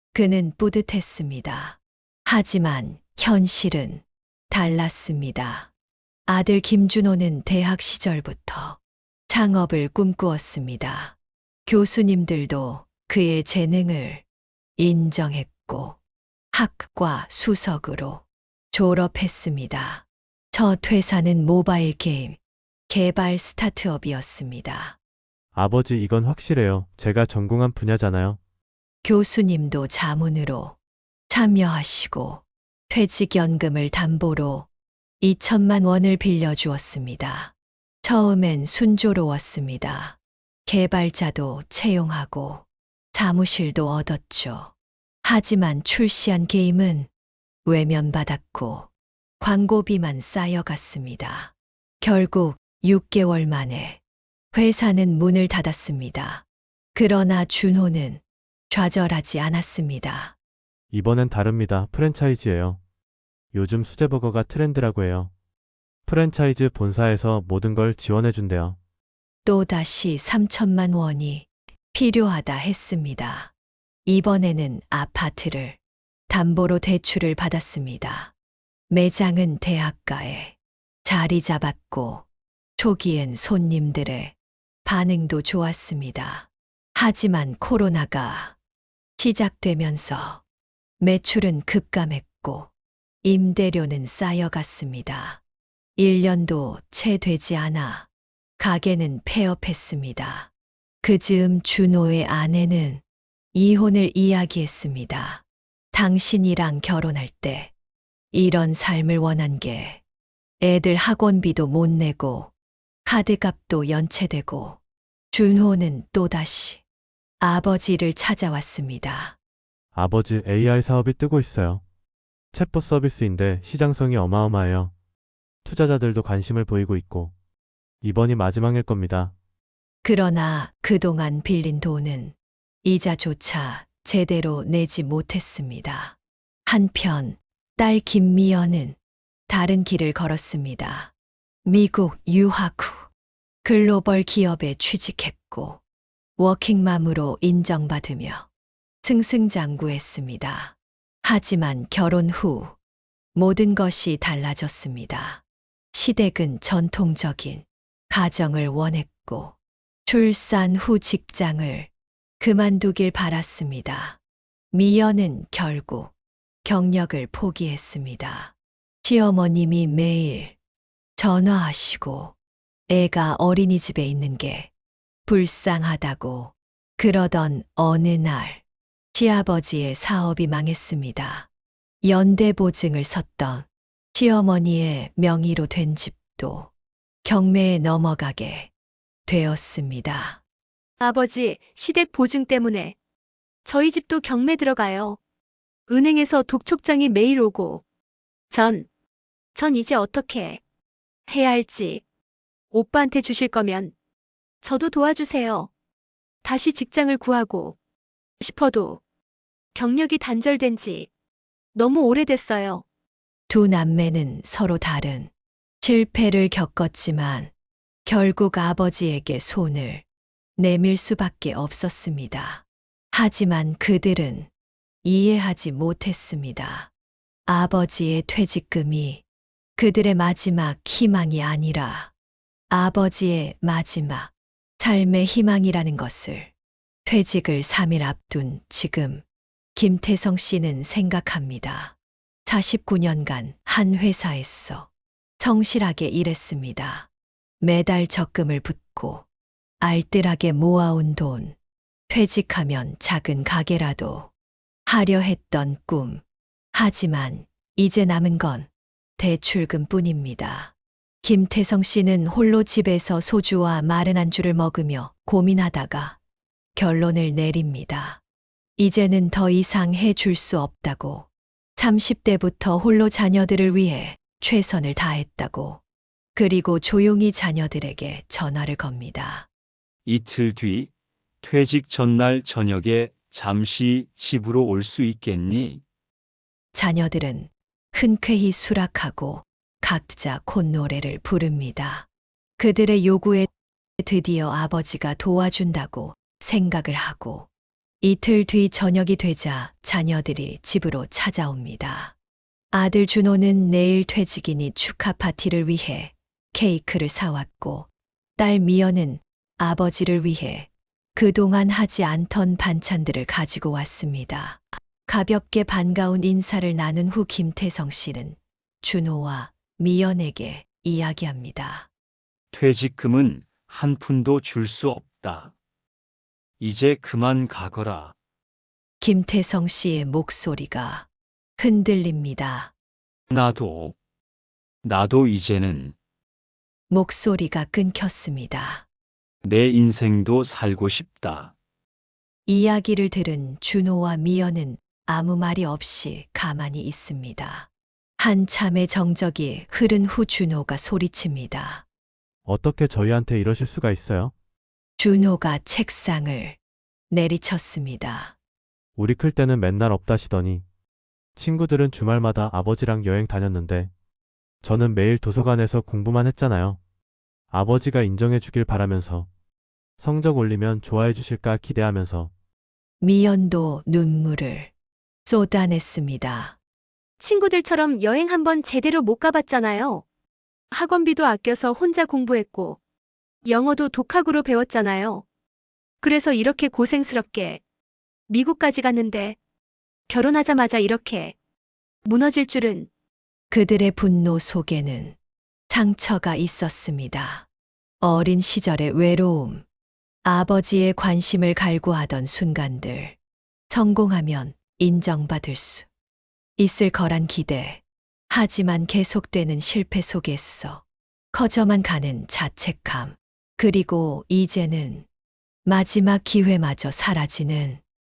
그는 뿌듯했습니다. 하지만 현실은 달랐습니다. 아들 김준호는 대학 시절부터 창업을 꿈꾸었습니다. 교수님들도 그의 재능을 인정했고 학과 수석으로 졸업했습니다. 첫 회사는 모바일 게임 개발 스타트업이었습니다. 아버지 이건 확실해요. 제가 전공한 분야잖아요. 교수님도 자문으로 참여하시고 퇴직연금을 담보로 2천만 원을 빌려주었습니다. 처음엔 순조로웠습니다. 개발자도 채용하고 사무실도 얻었죠. 하지만 출시한 게임은 외면받았고 광고비만 쌓여갔습니다. 결국 6개월 만에 회사는 문을 닫았습니다. 그러나 준호는 좌절하지 않았습니다. 이번엔 다릅니다. 프랜차이즈예요. 요즘 수제버거가 트렌드라고 해요. 프랜차이즈 본사에서 모든 걸 지원해준대요. 또다시 3천만 원이 필요하다 했습니다. 이번에는 아파트를 담보로 대출을 받았습니다. 매장은 대학가에 자리 잡았고 초기엔 손님들의 반응도 좋았습니다. 하지만 코로나가 시작되면서 매출은 급감했고 임대료는 쌓여갔습니다. 1년도 채 되지 않아 가게는 폐업했습니다. 그 즈음 준호의 아내는 이혼을 이야기했습니다. 당신이랑 결혼할 때 이런 삶을 원한 게 애들 학원비도 못 내고 카드값도 연체되고 준호는 또다시 아버지를 찾아왔습니다. 아버지 AI 사업이 뜨고 있어요. 챗봇 서비스인데 시장성이 어마어마해요. 투자자들도 관심을 보이고 있고 이번이 마지막일 겁니다. 그러나 그동안 빌린 돈은 이자조차 제대로 내지 못했습니다. 한편 딸 김미연은 다른 길을 걸었습니다. 미국 유학 후 글로벌 기업에 취직했고 워킹맘으로 인정받으며 승승장구했습니다. 하지만 결혼 후 모든 것이 달라졌습니다. 시댁은 전통적인 가정을 원했고 출산 후 직장을 그만두길 바랐습니다. 미연은 결국 경력을 포기했습니다. 시어머님이 매일 전화하시고 애가 어린이집에 있는 게 불쌍하다고 그러던 어느 날 시아버지의 사업이 망했습니다. 연대보증을 섰던 시어머니의 명의로 된 집도 경매에 넘어가게 되었습니다. 아버지, 시댁 보증 때문에 저희 집도 경매 들어가요. 은행에서 독촉장이 매일 오고 전, 전 이제 어떻게 해야 할지 오빠한테 주실 거면 저도 도와주세요. 다시 직장을 구하고 싶어도 경력이 단절된 지 너무 오래됐어요. 두 남매는 서로 다른 실패를 겪었지만 결국 아버지에게 손을 내밀 수밖에 없었습니다. 하지만 그들은 이해하지 못했습니다. 아버지의 퇴직금이 그들의 마지막 희망이 아니라 아버지의 마지막 삶의 희망이라는 것을 퇴직을 3일 앞둔 지금 김태성 씨는 생각합니다. 49년간 한 회사에서 성실하게 일했습니다. 매달 적금을 붓고 알뜰하게 모아온 돈, 퇴직하면 작은 가게라도 하려 했던 꿈. 하지만 이제 남은 건 대출금 뿐입니다. 김태성 씨는 홀로 집에서 소주와 마른 안주를 먹으며 고민하다가 결론을 내립니다. 이제는 더 이상 해줄 수 없다고. 30대부터 홀로 자녀들을 위해 최선을 다했다고. 그리고 조용히 자녀들에게 전화를 겁니다. 이틀 뒤 퇴직 전날 저녁에 잠시 집으로 올 수 있겠니? 자녀들은 흔쾌히 수락하고 각자 콧노래를 부릅니다. 그들의 요구에 드디어 아버지가 도와준다고 생각을 하고 이틀 뒤 저녁이 되자 자녀들이 집으로 찾아옵니다. 아들 준호는 내일 퇴직이니 축하 파티를 위해 케이크를 사왔고 딸 미연은 아버지를 위해 그동안 하지 않던 반찬들을 가지고 왔습니다. 가볍게 반가운 인사를 나눈 후 김태성 씨는 준호와 미연에게 이야기합니다. 퇴직금은 한 푼도 줄 수 없다. 이제 그만 가거라. 김태성 씨의 목소리가 흔들립니다. 나도, 나도 이제는 목소리가 끊겼습니다. 내 인생도 살고 싶다. 이야기를 들은 준호와 미연은 아무 말이 없이 가만히 있습니다. 한참의 정적이 흐른 후 준호가 소리칩니다. 어떻게 저희한테 이러실 수가 있어요? 준호가 책상을 내리쳤습니다. 우리 클 때는 맨날 없다시더니 친구들은 주말마다 아버지랑 여행 다녔는데 저는 매일 도서관에서 공부만 했잖아요. 아버지가 인정해 주길 바라면서 성적 올리면 좋아해 주실까 기대하면서 미연도 눈물을 쏟아냈습니다. 친구들처럼 여행 한번 제대로 못 가봤잖아요. 학원비도 아껴서 혼자 공부했고, 영어도 독학으로 배웠잖아요. 그래서 이렇게 고생스럽게 미국까지 갔는데, 결혼하자마자 이렇게 무너질 줄은 그들의 분노 속에는 상처가 있었습니다. 어린 시절의 외로움, 아버지의 관심을 갈구하던 순간들, 성공하면 인정받을 수 있을 거란 기대, 하지만 계속되는 실패 속에서 커져만 가는 자책감, 그리고 이제는 마지막 기회마저 사라지는